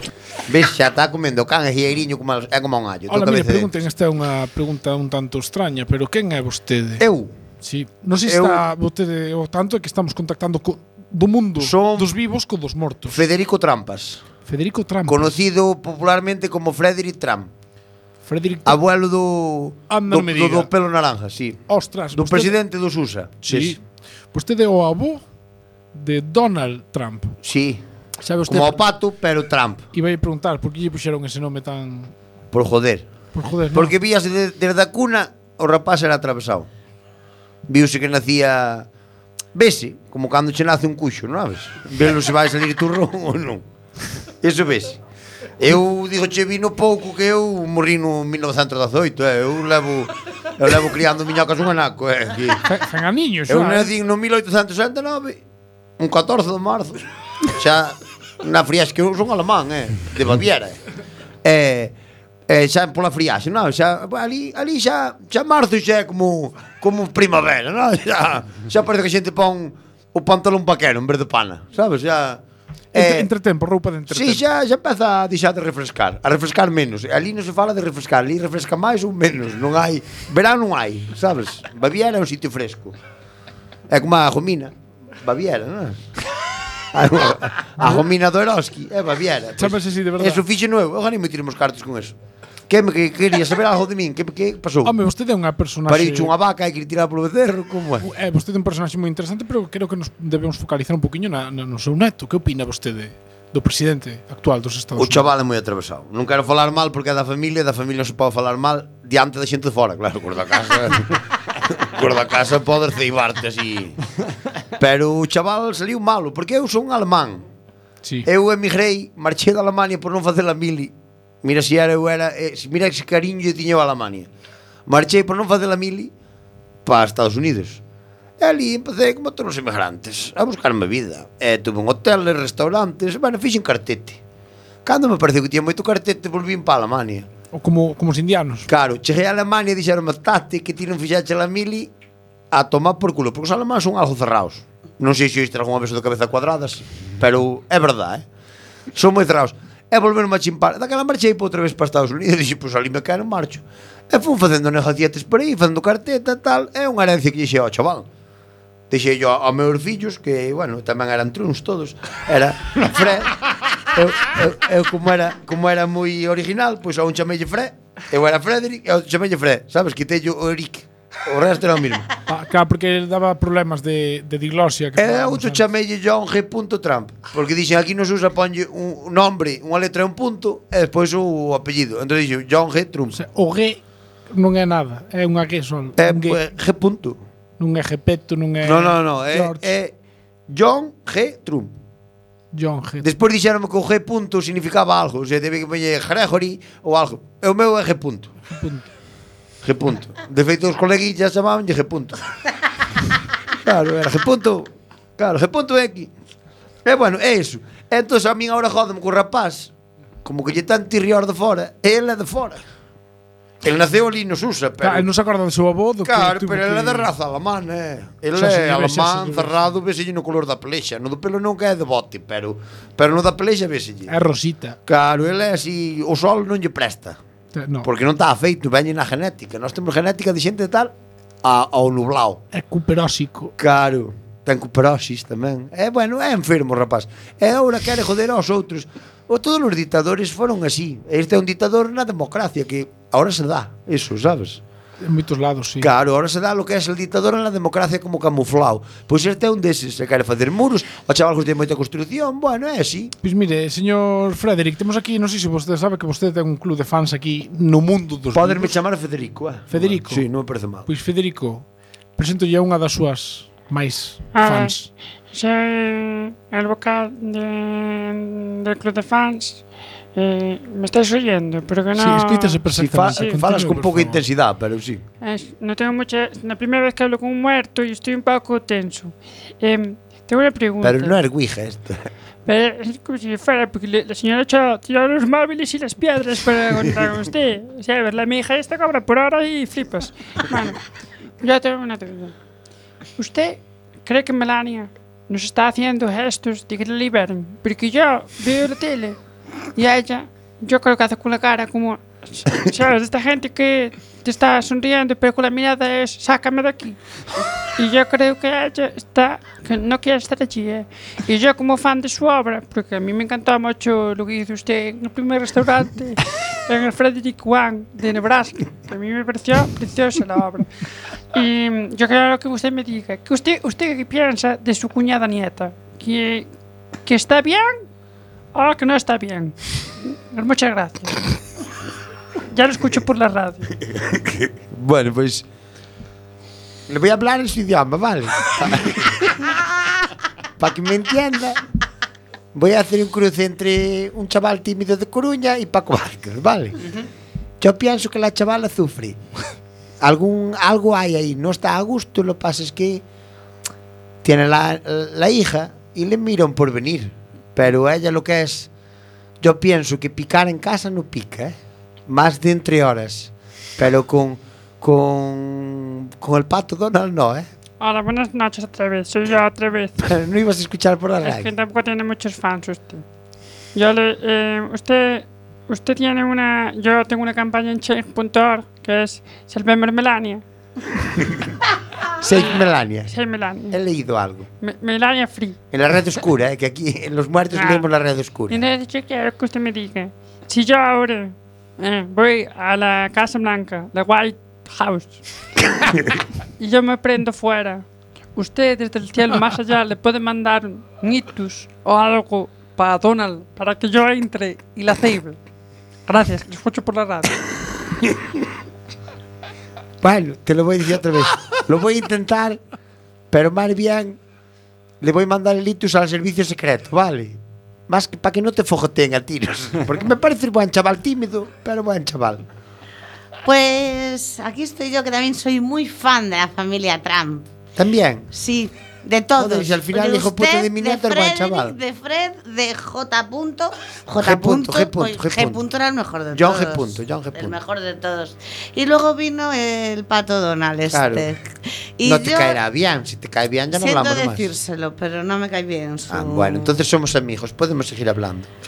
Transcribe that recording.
Ves, xa está comendo o can, é gireiriño como, é como un allo. Hola, toca mire, veces pregunten, esta é unha pregunta un tanto extraña, pero quen é vostede? Eu. Sí, non sei se Eu- está vostede o tanto é que estamos contactando co, do mundo Son dos vivos co dos mortos. Federico Trampas. Federico Trampas. Conocido popularmente como Frederick Trump. Frederick Abuelo do, Anda, do, non me do, diga. do pelo naranja, sí. Ostras, Do vostede- presidente do SUSA. Sí. Vostede é o avó de Donald Trump. Sí. Sabe usted Como o pato, pero Trump. Iba a preguntar por que lle puxeron ese nome tan Por joder. por joder, non? Porque víase de- desde a cuna o rapaz era atravesado. Viuse que nacía vese, como cando che nace un cuxo, non sabes? Velo se vai salir turrón ou non. Eso vese. Eu digo che vino pouco que eu morri no 1918, eh? eu levo eu levo criando miñacas un anaco, eh? Que... Fan a niños, Eu nací no 1869, un 14 de marzo. Xa na friaxe que eu son alemán, eh, de Baviera. Eh, eh xa pola friaxe, non? Xa ali ali xa xa marzo xa é como como primavera, non? Xa, xa parece que a xente pon o pantalón vaquero en vez de pana, sabes? Xa Entre, Eh, entretempo, roupa de entretempo. Sí, xa, xa empeza a deixar de refrescar A refrescar menos Ali non se fala de refrescar Ali refresca máis ou menos Non hai Verán non hai, sabes? Baviera é un sitio fresco É como a Jomina Baviera, non é? A, a Jomina do Eroski É Baviera pois. Chámase así, de verdad. Eso fixe novo Eu ganei me tiremos cartos con eso Que me que quería saber algo de min? Que, que pasou? Home, vostede é unha personaxe... Paricho unha vaca e que tirar polo becerro, como É, Eh, é? vostede é un personaxe moi interesante, pero creo que nos debemos focalizar un poquinho na, na, no seu neto. Que opina vostede do presidente actual dos Estados O chaval é moi atravesado. Non quero falar mal porque é da familia, da familia non se pode falar mal diante da xente de fora, claro, cor da casa. cor da casa podes ceibarte así. Pero o chaval saliu malo, porque eu son alemán. Sí. Eu emigrei, marchei da Alemania por non facer a mili. Mira se era eu era, eh, se- mira que cariño eu tiña a Alemania. Marchei por non facer a mili para Estados Unidos. E ali empecé como todos os emigrantes a buscarme vida. E tuve un hotel, restaurantes, bueno, fixen cartete. Cando me pareceu que tiña moito cartete, volvín para Alemania. O como, como os indianos. Claro, cheguei a Alemania e dixeron tate que ti non fixaxe a mili a tomar por culo, porque os alemáns son algo cerrados. Non sei se oíste algunha vez o de cabeza cuadradas, pero é verdade, eh? Son moi cerrados. E volveron a chimpar. Daquela marchei pa outra vez para Estados Unidos e dixen, pois ali me caen marcho. E fun facendo negocietes por aí, facendo carteta e tal. É unha herencia que dixei ao chaval. Dixei yo aos meus fillos que, bueno, tamén eran truns todos. Era Fred. Eu, eu, eu como era como era moi original, pois a un chamelle Fred. Eu era Frederick e ao outro chamelle Fred. Sabes, quitei o Eric. O resto era o mismo. Pa, Ah, claro, porque ele daba problemas de, de diglosia. Que E falábamos outro antes. chamelle John G. Trump Porque dixen aquí nos usa ponlle un nombre, unha letra e un punto E despois o apellido Entón dixen John G. Trump O G non é nada, é unha G son. É un G. Eh, G punto. Non é Gepeto, non é... Non, non, non, é, George, é eh, John G. Trump John G. Despois dixeronme que o G. Punto significaba algo O sea, debe que poñer Gregory ou algo E o meu é G. Punto Punto. G. Punto De feito, os coleguillas chamabanlle G. Punto Claro, era G. Punto Claro, G. Punto X E bueno, é iso Entón, a min agora jodeme co rapaz Como que lle tan tirrior de fora E ele é de fora Ele naceu ali nos USA pero... Claro, non se acorda do seu avó do Claro, que tuvo pero que... ele é de raza alemán, eh. Ele Xa se é lle ve, xa se alemán, lle ve. cerrado, veselle no color da pelexa. No do pelo non que é de bote, pero pero no da pelexa veselle. É rosita. Claro, ele é así, o sol non lle presta. No. Porque non está feito, veñe na genética. Nós temos genética de xente de tal a, ao nublao. É cuperóxico. Claro, ten cuperosis tamén. É, bueno, é enfermo, rapaz. E agora quere joder aos outros. O, todos os ditadores foron así. Este é un ditador na democracia que ahora se dá, eso, sabes? En moitos lados, sí. Claro, ahora se dá lo que é el ditador na democracia como camuflao. Pois este é un deses, se quere facer muros, o chaval gostei moita construción, bueno, é así. Pois mire, señor Frederick, temos aquí, non sei se vostede sabe que vostede ten un club de fans aquí no mundo dos Poderme libros. chamar Federico, eh? Federico. Sí, non me parece mal. Pois Federico, presento a unha das súas máis Ah. fans. Soy el vocal de- del Club de Fans. Eh, me estáis oyendo, pero que no. Si fa, falas con pouca intensidade, pero sí. Es- no tengo mucha. Es la primera vez que hablo con un muerto y estoy un poco tenso. Em, tengo una pregunta. Pero non é erguija esta. Pero es como si fuera, porque le- la señora ha tirado los móviles y las piedras para contar con usted. O sea, a ver, la mi hija esta cobra por hora y flipas. Bueno, yo tengo una pregunta. ¿Usted cree que Melania nos está haciendo gestos de que la liberen? Porque yo veo la tele y a ella, yo creo que hace con la cara como, ¿sabes? Esta gente que te está sonriendo, pero con la mirada es, sácame de aquí. Y yo creo que ella está, que no quiere estar allí, ¿eh? Y yo como fan de su obra, porque a mí me encantó mucho lo que hizo usted en el primer restaurante, en el Frederick Wang de Nebraska, que a mí me pareció preciosa la obra. Y mm, yo quiero que usted me diga, que usted, ¿usted qué piensa de su cuñada nieta? ¿Que, que está bien o que no está bien? Muchas gracias. Ya lo escucho por la radio. bueno, pois le voy a hablar en su idioma, vale? Para que me entienda. Voy a hacer un cruce entre un chaval tímido de Coruña y Paco Vázquez, ¿vale? Yo pienso que la chavala sufre. Algún, algo hay ahí, no está a gusto, lo que pasa es que tiene la, la hija y le mira un porvenir. Pero ella lo que es, yo pienso que picar en casa no pica, ¿eh? más de entre horas. Pero con, con, con el pato Donald no, ¿eh? Hola, buenas noches otra vez. Soy yo otra vez. no ibas a escuchar por la Es que radio. tampoco tiene muchos fans usted. Yo le, eh, usted, usted tiene una, yo tengo una campaña en Change.org que es Salvemos Melania. Seis Melania. Soy Melania. He leído algo. Me- Melania Free. En la red oscura, ¿eh? que aquí en los muertos Ah. leemos la red oscura. Entonces yo quiero que usted me diga, si yo ahora eh, voy a la Casa Blanca, la White House, y yo me prendo fuera. Usted desde el cielo más allá le puede mandar un ictus o algo para Donald, para que yo entre y la cebre. Gracias, que lo escucho por la radio. Bueno, te lo voy a decir otra vez. Lo voy a intentar, pero más bien le voy a mandar el itus al servicio secreto, ¿vale? Más que para que no te fojoteen a tiros. Porque me parece un buen chaval tímido, pero buen chaval. Pues aquí estoy yo, que también soy muy fan de la familia Trump. También. Sí, de todos. Joder, si al final de dijo puto usted, de mi nota, el buen Frederick, chaval. De Fred, de J. Punto, J. G punto, G punto, oye, G G. punto. era el mejor de John todos. G. punto, John G. El punto. mejor de todos. Y luego vino el pato Donald este. Claro. Y no te yo- caerá bien. Si te cae bien, ya no Siento hablamos más. decírselo, pero no me cae bien su... Ah, bueno, entonces somos amigos. Podemos seguir hablando.